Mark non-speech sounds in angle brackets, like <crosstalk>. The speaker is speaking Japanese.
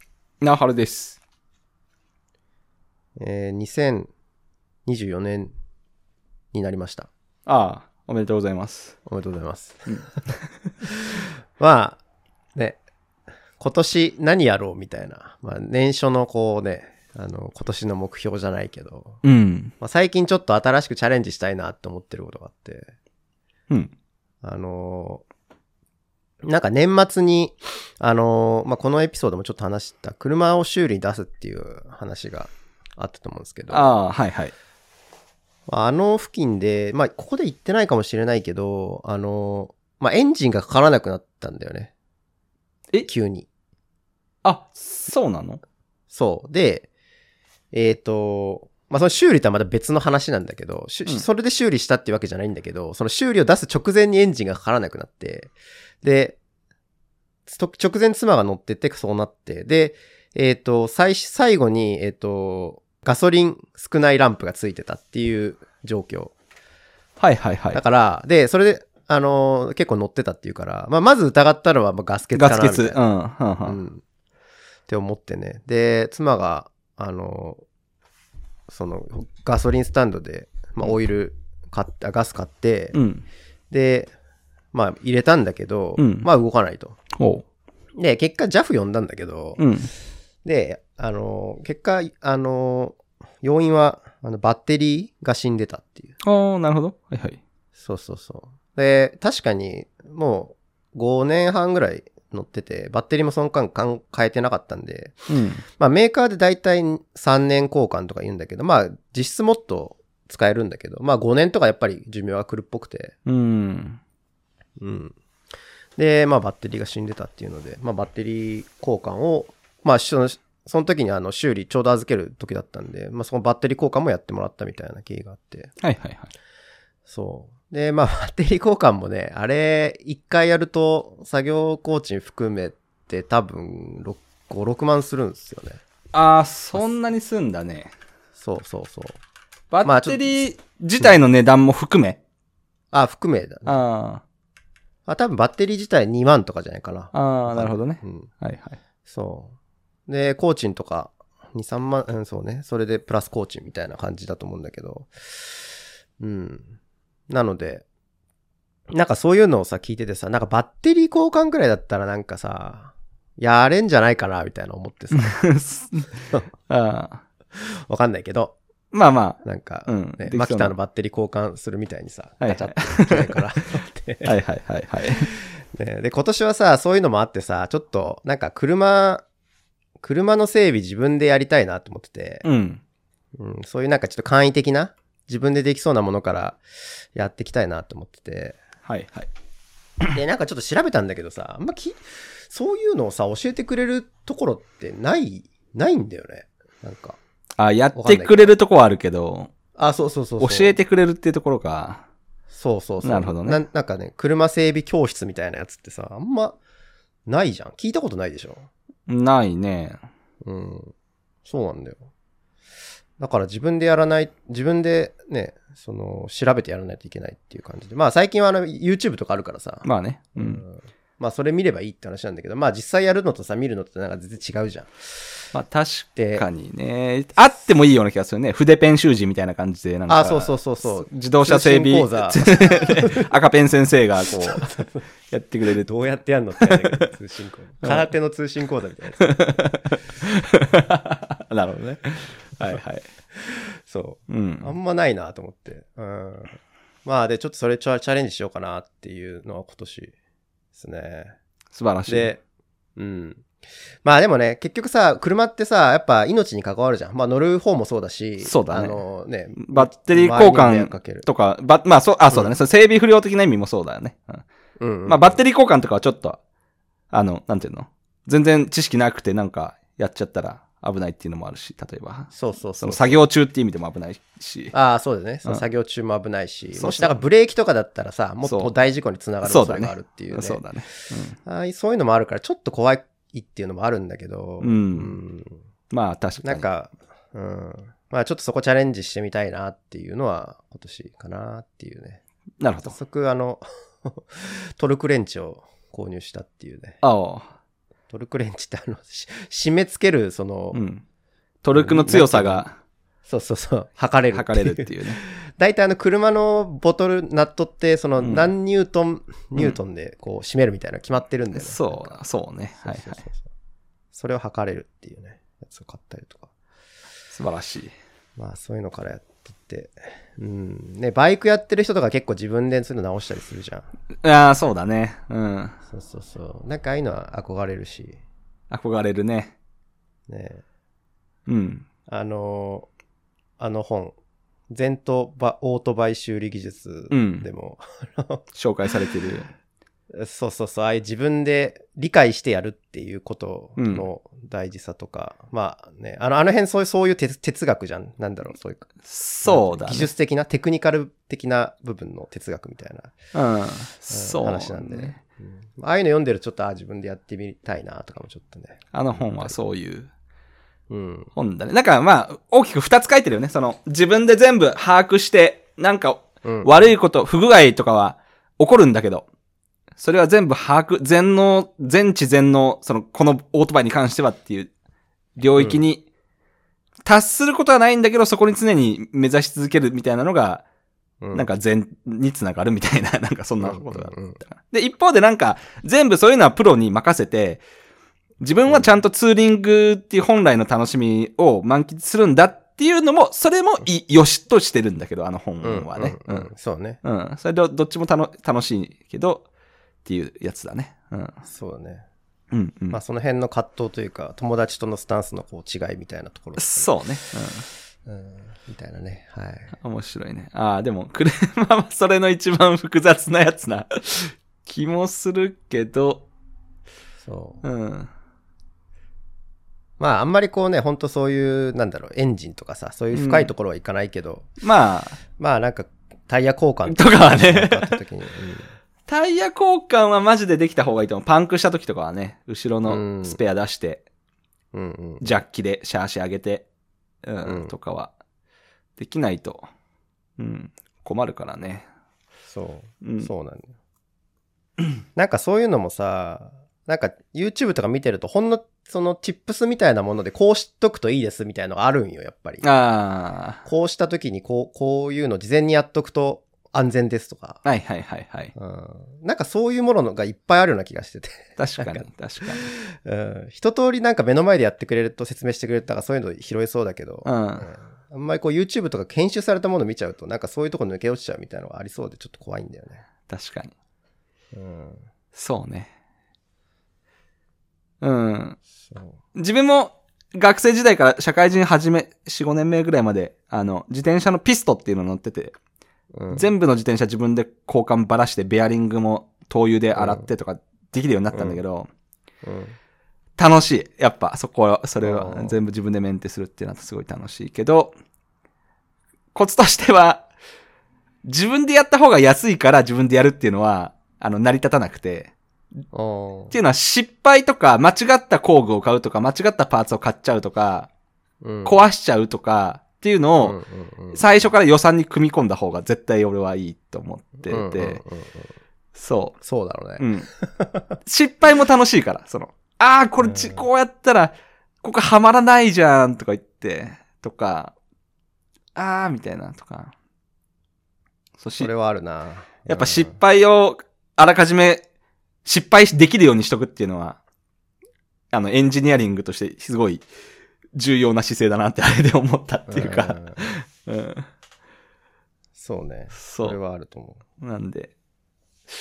なはるです。えー2024年になりました。ああ、おめでとうございます。おめでとうございます。 <laughs> まあ、ね、今年何やろうみたいな、まあ、年初のこうね、あの、今年の目標じゃないけど、うん。まあ、最近ちょっと新しくチャレンジしたいなって思ってることがあって、うん。あのーなんか年末に、あのーまあ、このエピソードもちょっと話した、車を修理に出すっていう話があったと思うんですけど、ああ、はいはい。まああの付近で、まあ、ここで言ってないかもしれないけど、あの、まあ、エンジンがかからなくなったんだよね。え急に。あ、そうなのそう。で、えっ、と、まあ、その修理とはまた別の話なんだけど、しゅうんそれで修理したってわけじゃないんだけど、その修理を出す直前にエンジンがかからなくなって、で、つと直前妻が乗ってて、そうなって、で、えっ、と、最、最後に、えっ、と、ガソリン少ないランプがついてたっていう状況。はいはいはだい。から、で、それで、あのー結構乗ってたっていうから、まあ、まず疑ったのはまあガス欠かなガスケツ。みうたん。いはなんは。うんん。って思ってね。で、妻が、あのーその、ガソリンスタンドで、まあ、オイル買った、ガス買って、うん。で、まあ、入れたんだけど、うんまあ、動かないと。ほで、結果、JAF 呼んだんだけど、う。うん。で、あのー結果、あのー要因は、あの、バッテリーが死んでたっていう。ああ、なるほど。はいはい。そうそうそう。で、確かに、もう、5年半ぐらい乗ってて、バッテリーもその間かん変えてなかったんで、うん。まあメーカーで大体3年交換とか言うんだけど、まあ実質もっと使えるんだけど、まあ5年とかやっぱり寿命は来るっぽくて、うん。うん。で、まあバッテリーが死んでたっていうので、まあバッテリー交換を、まあその、その時にあの修理ちょうど預ける時だったんで、まあそのバッテリー交換もやってもらったみたいな経緯があって、はいはいはい。そう。で、まあ、バッテリー交換もね、あれ、一回やると、作業工賃含めて多分、6 5、6万するんですよね。ああ、そんなにすんだね。そうそうそう。バまあッちょっテとリー自体の値段も含め。あ、含めだ、ね。ああ、多分バッテリー自体2万とかじゃないかなあ、。ああ、なるほどねう。ん。はいはい。そう。で、工賃とか、2、3万、うん、そうね。それでプラス工賃みたいな感じだと思うんだけど。うん。なので、なんかそういうのをさ、聞いててさ、なんかバッテリー交換くらいだったらなんかさ、やれんじゃないかな、みたいな思ってさ、 <laughs> ああ。わかんないけど、まあまなんか、うんねできそうなマキタのバッテリー交換するみたいにさ、はいはガチいャってできないからって <laughs> あ。はいはいはいはい。ね、で、今年はさ、そういうのもあってさ、ちょっと、なんか車、車の整備自分でやりたいなと思ってて、うん。うん、そういうなんかちょっと簡易的な、自分でできそうなものからやっていきたいなと思って <laughs> て。はいはい。で、なんかちょっと調べたんだけどさ、あんまき、そういうのをさ、教えてくれるところってない、ないんだよね。なんか。ああ、やってくれるとこはあるけど、あ、そうそうそうそう。教えてくれるっていうところか。そうそうそう。なるほどねななんかね、車整備教室みたいなやつってさ、あんま、ないじゃん。聞いたことないでしょ。ないね。うん。そうなんだよ。だから自分でやらない、自分でね、その、調べてやらないといけないっていう感じで。まあ最近はあの、YouTube とかあるからさ。まあね。う。うんんまあそれ見ればいいって話なんだけど、まあ実際やるのとさ、見るのってなんか全然違うじゃん。まあ確かにね。あってもいいような気がするね。筆ペン習字みたいな感じで、なんか。あそうそうそうそう自動車整備通信講座 <laughs> 赤ペン先 <laughs> 生がこう、やってくれると。どうやってやるの <laughs> ってやるよ通信講座。空手の通信講座みたいなやつ。なるほどね。はいはい。そうう。あん。んまないなと思って。うん。まあで、ちょっとそれチャチャレンジしようかなっていうのは今年ですね。素晴らしい。で、うん。まあでもね、結局さ、車ってさ、やっぱ命に関わるじゃん。まあ乗る方もそうだし、そうだねあのね、バッテリー交周りに迷惑かけ換るとか、ばまあそう、あ、そうだね。その整備不良的な意味もそうだよね。うんうんうんまあ、バッテリー交換とかはちょっと、あの、なんていうの全然知識なくてなんかやっちゃったら危ないっていうのもあるし、例えば。そうそうそそうの。作業中って意味でも危ないし。ああ、そうだね。そのうん作業中も危ないし、そうもしなんかブレーキとかだったらさ、もっそとう大事故につながるそう恐だれねがあるっていうね。そうだね。ああそういうのもあるから、ちょっと怖いっていうのもあるんだけど、うんんうんまあ、確かに。なんか、うん。まあちょっとそこチャレンジしてみたいなっていうのは今年かなっていうね。なるほ早ど。 <laughs> 速あの、トルクレンチを購入したっていうね。ああ。トルクレンチってあの、し締め付ける、その、うん。トルクの強さがそうそうそう、測れる測れるいっうていうね。 <laughs> 大体あの車のボトル、ナットって、そのうん何ニュートン、んニュートンでこう締めるみたいなの決まってるんだよね。そなんかう、そうね。そはういそうそうはい。それを測れるっていうね、やつを買ったりとか。素晴らしい。まあそういうのからやってって。うん。ね、バイクやってる人とか結構自分でそういうの直したりするじゃん。ああ、そうだね。うん。そうそうそう。なんかああいうのは憧れるし、憧れるね。ね。うん。あのーあの本、前頭ばオートバイ修理技術うんでも、紹介 <laughs> されてる。そうそうそう、ああいう自分で理解してやるっていうことの大事さとか、まあね、あの、あの辺そういう、そういう哲哲学じゃん。なんだろう、そういう。そうだね。技術的な、テクニカル的な部分の哲学みたいな、うん。うんそう、ね。話なんで、ね。うんああいうの読んでるとちょっと、ああ自分でやってみたいなとかもちょっとね。あの本はそういううん。本だね。なんかまあ、大きく二つ書いてるよね。その、自分で全部把握して、なんかうん、悪いこと、不具合とかは起こるんだけど、それは全部把握、全能、全知全能、その、このオートバイに関してはっていう領域に達することはないんだけど、そこに常に目指し続けるみたいなのが、うんなん、か全につながるみたいな、なんかそんなことがうんうんうんで、一方でなんか、全部そういうのはプロに任せて、自分はちゃんとツーリングっていう本来の楽しみを満喫するんだっていうのも、それもい良しとしてるんだけど、あの本うんはね。ううんんうんそうね。うん。それどどっちもたの楽しいけど、っていうやつだね。うん。そうだね。うん、うん。まあその辺の葛藤というか、友達とのスタンスのこう違いみたいなところとかね、そうね。うん、みたいなね。はい。うん。面白いね。ああ、でも、車はそれの一番複雑なやつな気もするけど、そう。うん。まあ、あんまりこうね、ほんとそういう、なんだろう、エンジンとかさ、そういう深いところはいかないけど、まあ、まあなんか、タイヤ交換とかはねなんかあった時に、タイヤ交換はマジでできた方がいいと思う。パンクした時とかはね、後ろうのんスペア出して、うん、うんジャッキでシャーシ上げて、うん、うんとかは、できないと、うん、困るからね。そうう、ん。そうなんだよ。なんかそういうのもさ、なんか YouTube とか見てると、ほんのそのチップスみたいなもので、こうしとくといいですみたいのがあるんよ、やっぱり。あこうした時に、こう、こういうの事前にやっとくと安全ですとか。あ、はいはいはいはい。うん、なんかそういうものがいっぱいあるような気がして <laughs> て。確かに、なん確かに。うん、一通りなんか目の前でやってくれると説明してくれるとかそういうの拾えそうだけど、うんあんまりこう YouTube とか研修されたもの見ちゃうとなんかそういうとこ抜け落ちちゃうみたいなのがありそうでちょっと怖いんだよね。確かに。うん。そうね。うん。そう。自分も学生時代から社会人始め、4、5年目ぐらいまで、あの、自転車のピストっていうの乗ってて、うん、全部の自転車自分で交換ばらして、ベアリングも灯油で洗ってとかできるようになったんだけど、うん楽しい。やっぱ、そこは、それうはん全部自分でメンテするっていうのはすごい楽しいけど、コツとしては、自分でやった方が安いから自分でやるっていうのは、あの、成り立たなくて、おっていうのは失敗とか、間違った工具を買うとか、間違ったパーツを買っちゃうとか、うん、い壊しちゃうとか、っていうのを、最初から予算に組み込んだ方が絶対俺はいいと思ってうんうんうんうんて、そう。そうだろううね。ん。 <laughs> 失敗も楽しいから、その、ああ、これち、うんこうやったら、ここはまらないじゃん、とか言って、とか、ああ、みたいな、とか。そうしそれはあるな。やっぱ失敗を、あらかじめ、失敗しできるようにしとくっていうのは、あの、エンジニアリングとして、すごい、重要な姿勢だなって、あれで思ったっうんていううか、んうん。そうね。そそれう。はあると思う。なんで、